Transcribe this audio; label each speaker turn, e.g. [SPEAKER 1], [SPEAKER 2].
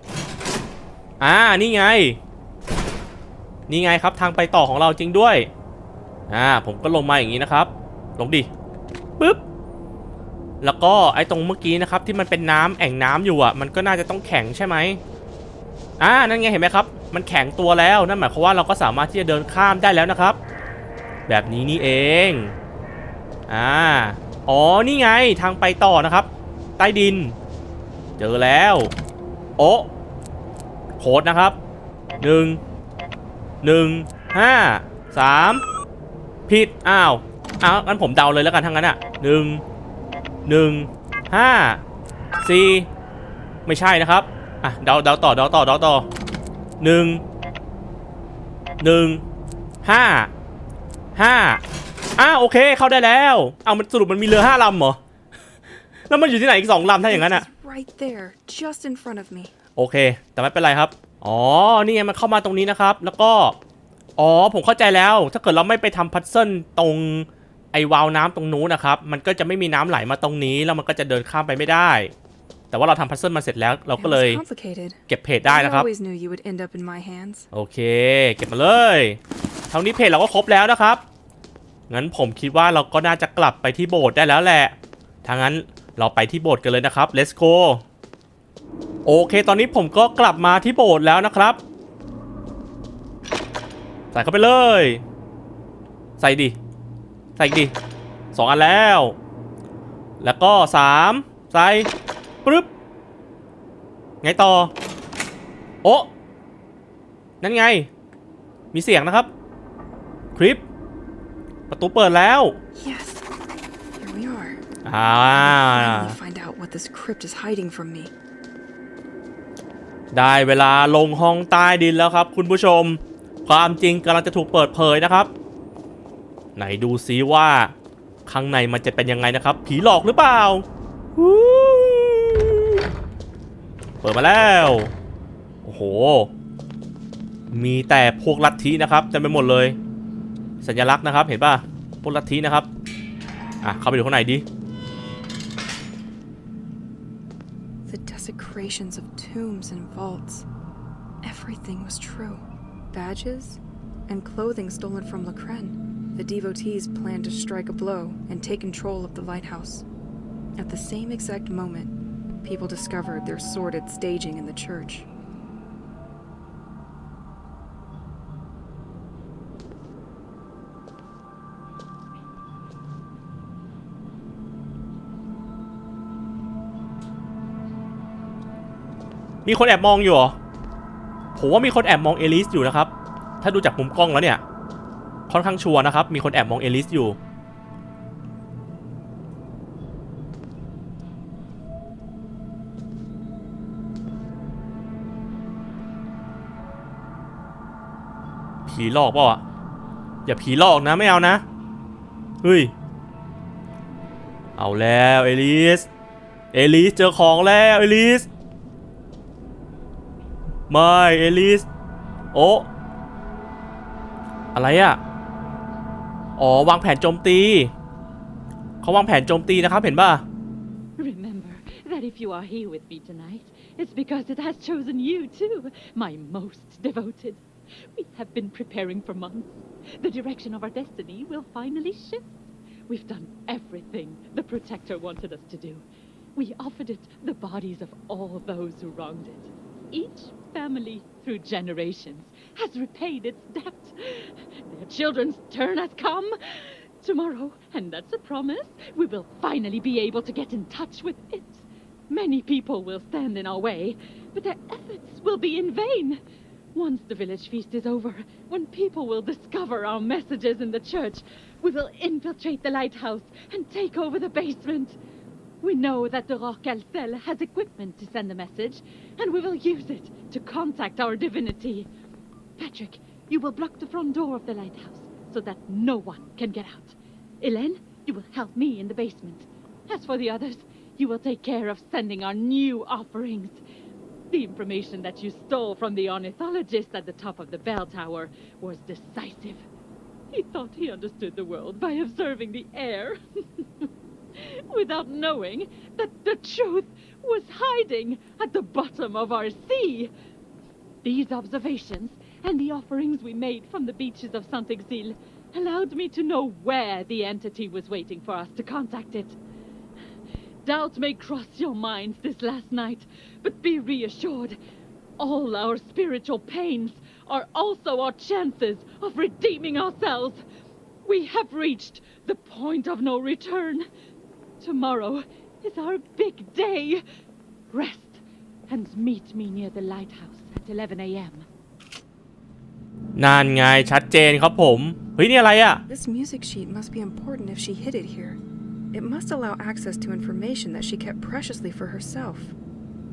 [SPEAKER 1] อ่า นี่ไง นี่ไงครับทางไปต่อของเราจริงด้วย อ่า ผมก็ลงมาอย่างนี้นะครับ ลงดิ ปึ๊บ แล้วก็ไอ้ตรงเมื่อกี้นะครับที่มันเป็นน้ำแอ่งน้ำอยู่อะมันก็น่าจะต้องแข็งใช่ไหมอ่านั่นไงเห็นไหมครับ มันแข็งตัวแล้วนั่นหมายความว่าเราก็สามารถที่จะเดินข้ามได้แล้วนะครับ แบบนี้นี่เองอ่าอ๋อนี่ไงทางไปต่อนะครับ ใต้ดิน เจอแล้วโอ้โค้ดนะครับหนึ่งหนึ่งห้าสามผิดอ้าวอ้าวงั้นผมเดาเลยแล้วกันทั้งนั้นอะหนึ่ง หนึ่งห้าสี่ไม่ใช่นะครับ อะเดาเดาต่อเดาต่อเดาต่อหนึ่งหนึ่งห้าห้าอ้าโอเค เข้าได้แล้วเอามันสรุปมันมีเรือห้าลำเหรอ แล้วมันอยู่ที่ไหนอีกสองลำถ้าอย่างนั้นอะ
[SPEAKER 2] It's right there, just in front of me.
[SPEAKER 1] โอเค แต่ไม่เป็นไรครับ อ๋อ นี่ไงมันเข้ามาตรงนี้นะครับ แล้วก็ อ๋อ ผมเข้าใจแล้ว ถ้าเกิดเราไม่ไปทำพัซเซิลตรง ไอวาล์วน้ำตรงนู้นนะครับ มันก็จะไม่มีน้ำไหลมาตรงนี้ แล้วมันก็จะเดินข้ามไปไม่ได้ แต่ว่าเราทำพัซเซิลมาเสร็จแล้ว เรา
[SPEAKER 2] It
[SPEAKER 1] ก็เลย
[SPEAKER 2] was complicated.
[SPEAKER 1] เก็บเพจได้
[SPEAKER 2] I
[SPEAKER 1] นะครับ
[SPEAKER 2] always knew you would end up in my hands.
[SPEAKER 1] โอเค เก็บมาเลยเท่านี้เพจเราก็ครบแล้วนะครับ งั้นผมคิดว่าเราก็น่าจะกลับไปที่โบสถ์ได้แล้วแหละถ้างั้นเราไปที่โบสถ์กันเลยนะครับ let's go โอเค ตอนนี้ผมก็กลับมาที่โบสถ์แล้วนะครับ ใส่เข้าไปเลย ใส่ดิ ใส่อีกดิสองอันแล้ว แล้วก็สามใส่ปึ๊บไงต่อ โอ้นั่นไง มีเสียงนะครับ คลิป ประตูเปิดแล้ว
[SPEAKER 2] Yes, here we are.
[SPEAKER 1] อ่า
[SPEAKER 2] Finally find out what this crypt is hiding from me.
[SPEAKER 1] ได้เวลาลงห้องใต้ดินแล้วครับ คุณผู้ชม ความจริงกำลังจะถูกเปิดเผยนะครับ ไหนดูซิว่าข้างในมันจะเป็นยังไงนะครับ ผีหลอกหรือเปล่า เปิดมาแล้ว โอ้โห มีแต่พวกลัทธินะครับเต็มไปหมดเลย สัญลักษณ์นะครับ เห็นป่ะ พวกลัทธินะครับ อะ เข้าไปดูข้างในดิ
[SPEAKER 2] The desecrations of tombs and vaults. Everything was true. Badges and clothing stolen from Lacren. The devotees planned to strike a blow and take control of the lighthouse. At the same exact moment, people discovered their sordid staging in the church.
[SPEAKER 1] มีคนแอบมองอยู่เหรอ ผมว่ามีคนแอบมองเอลิสอยู่นะครับ ถ้าดูจากมุมกล้องแล้วเนี่ย ค่อนข้างชัวร์นะครับ มีคนแอบมองเอลิสอยู่ ผีหลอกเปล่าอะ อย่าผีหลอกนะไม่เอานะ เฮ้ย เอาแล้วเอลิส เอลิสเจอของแล้วเอลิส ไม่เอลิส โอ้อะไรอะ อ๋อวางแผนโจมตีเขาวางแผนโจมตีนะครับเห็นป่ะ
[SPEAKER 3] Remember that if you are here with me tonight, it's because it has chosen you too, my most devoted. We have been preparing for months. The direction of our destiny will finally shift. We've done everything the Protector wanted us to do. We offered it the bodies of all those who wronged it. Each family, through generations, has repaid its debt. Their children's turn has come. Tomorrow, and that's a promise, we will finally be able to get in touch with it. Many people will stand in our way, but their efforts will be in vain. Once the village feast is over, when people will discover our messages in the church, we will infiltrate the lighthouse and take over the basement. We know that the Rock Alcel has equipment to send a message, and we will use it to contact our divinity. Patrick, you will block the front door of the lighthouse so that no one can get out. Elaine, you will help me in the basement. As for the others, you will take care of sending our new offerings. The information that you stole from the ornithologist at the top of the bell tower was decisive. He thought he understood the world by observing the air. Without knowing that the truth was hiding at the bottom of our sea. These observations and the offerings we made from the beaches of Saint Exil allowed me to know where the entity was waiting for us to contact it. Doubt may cross your minds this last night, but be reassured. All our spiritual pains are also our chances of redeeming ourselves. We have reached the point of no return. Tomorrow is our big day. Rest and meet me near the lighthouse at 11 a.m.
[SPEAKER 1] นานไงชัดเจนครับผมเฮ้ยนี่อะไรอะ
[SPEAKER 2] This music sheet must be important if she hid it here. It must allow access to information that she kept preciously for herself.